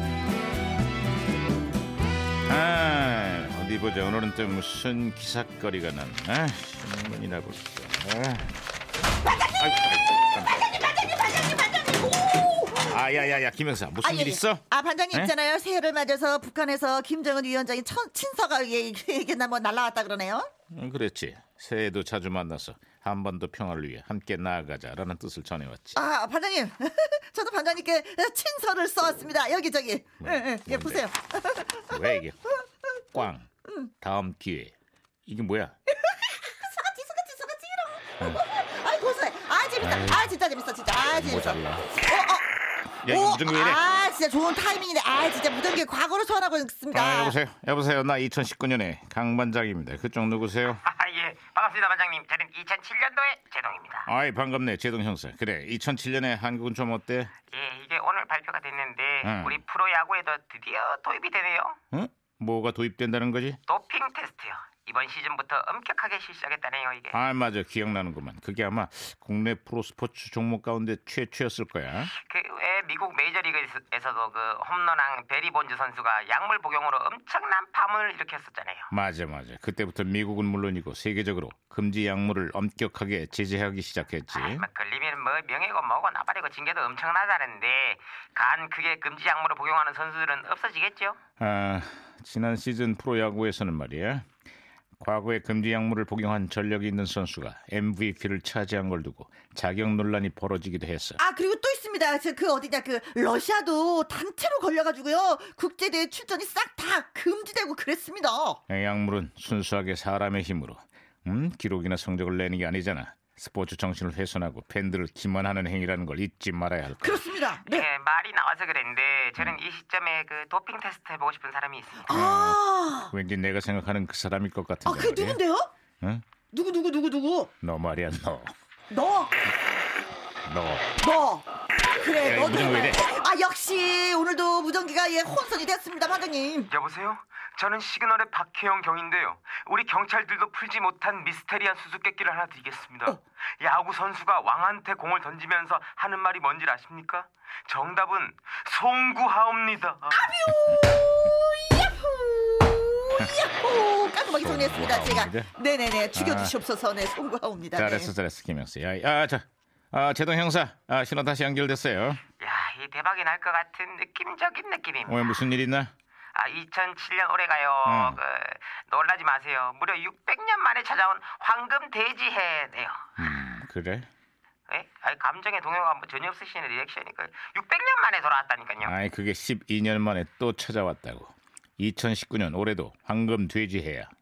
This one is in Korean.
아, 어디 보자. 오늘은 또 무슨 기사거리가 났나? 신문이나 볼까. 반장님! 반장님, 반장님, 반장님. 오! 아, 야야야, 김영사, 무슨 아, 예, 일 예. 있어? 네? 아, 반장님 에? 있잖아요. 새해를 맞아서 북한에서 김정은 위원장이 천, 친서가 이게 이게 나뭐 날라왔다 그러네요. 응, 그랬지. 새해에도 자주 만나서 한반도 평화를 위해 함께 나아가자라는 뜻을 전해왔지. 아, 반장님. 저도 반장님께 친서를 써왔습니다. 여기저기. 뭐, 예, 예, 뭔데? 예, 보세요. 왜 이게? 꽝. 다음 기회. 이게 뭐야? 서같이, 서같이, 서같이, 이러. 네. 아이, 고소해. 아, 재밌다. 아, 진짜 재밌어, 진짜. 아, 뭐 재밌어. 잘라? 야, 이거 오, 무전기 왜 이래? 아, 진짜 좋은 타이밍이네. 아, 진짜 무전기 과거로 소환하고 있습니다. 아, 여보세요. 여보세요. 나 2019년에 강반장입니다. 그쪽 누구세요? 아, 예. 반갑습니다, 반장님. 저는 2007년도에 제동입니다. 아이, 반갑네. 제동 형사. 그래. 2007년에 한국은 좀 어때? 예, 이게 오늘 발표가 됐는데 음. 우리 프로야구에도 드디어 도입이 되네요. 응? 뭐가 도입된다는 거지? 도핑 테스트요. 이번 시즌부터 엄격하게 실시하겠다네요, 이게. 아 맞아 기억나는구만 그게 아마 국내 프로스포츠 종목 가운데 최초였을 거야 그 왜 미국 메이저리그에서도 그 홈런왕 베리 본즈 선수가 약물 복용으로 엄청난 파문을 일으켰었잖아요. 맞아 맞아 그때부터 미국은 물론이고 세계적으로 금지 약물을 엄격하게 제재하기 시작했지 막 걸리면 뭐 명예고 뭐고 나발이고 징계도 엄청나다는데 간 크게 금지 약물을 복용하는 선수들은 없어지겠죠? 아 지난 시즌 프로야구에서는 말이야 과거에 금지 약물을 복용한 전력이 있는 선수가 MVP를 차지한 걸 두고 자격 논란이 벌어지기도 했어 아 그리고 또 있습니다. 저 그 어디냐 그 러시아도 단체로 걸려가지고요 국제대회 출전이 싹 다 금지되고 그랬습니다. 약물은 순수하게 사람의 힘으로 음 기록이나 성적을 내는 게 아니잖아. 스포츠 정신을 훼손하고 팬들을 기만하는 행위라는 걸 잊지 말아야 할 거야. 그렇습니다. 네. 예, 말이 나와서 그랬는데 저는 이 시점에 그 도핑 테스트 해보고 싶은 사람이 있습니다. 아, 왠지 내가 생각하는 그 사람일 것 같은데. 아 그게 말이야. 누군데요? 응? 누구 누구 누구 누구? 너 말이야 너. 너, 너. 너. 그래, 야, 너 무전기 왜 이래? 아 역시 오늘도 무전기가 예 혼선이 됐습니다, 반장님. 여보세요? 저는 시그널의 박혜영 경인데요. 우리 경찰들도 풀지 못한 미스테리한 수수께끼를 하나 드리겠습니다. 야구 선수가 왕한테 공을 던지면서 하는 말이 뭔지 아십니까? 정답은 송구하옵니다. 야호, 야호. 깔끔하게 정리했습니다, 제가. 송구하옵니다. 네네네, 죽여주시옵소서, 네, 송구하옵니다. 네. 아. 잘했어 잘했어 김영수. 야, 아 자. 아 제동 형사. 아 신호 다시 연결됐어요. 야, 이 대박이 날 것 같은 느낌적인 느낌입니다. 오늘 무슨 일 있나? 아, 2007년 올해가요. 음. 그, 놀라지 마세요. 무려 600년 만에 찾아온 황금 돼지해네요. 음 그래. 예? 아니, 감정의 동요가 뭐 전혀 없으시는 리액션이 그 600년 만에 돌아왔다니까요. 아이 그게 12년 만에 또 찾아왔다고. 2019년 올해도 황금 돼지 해야.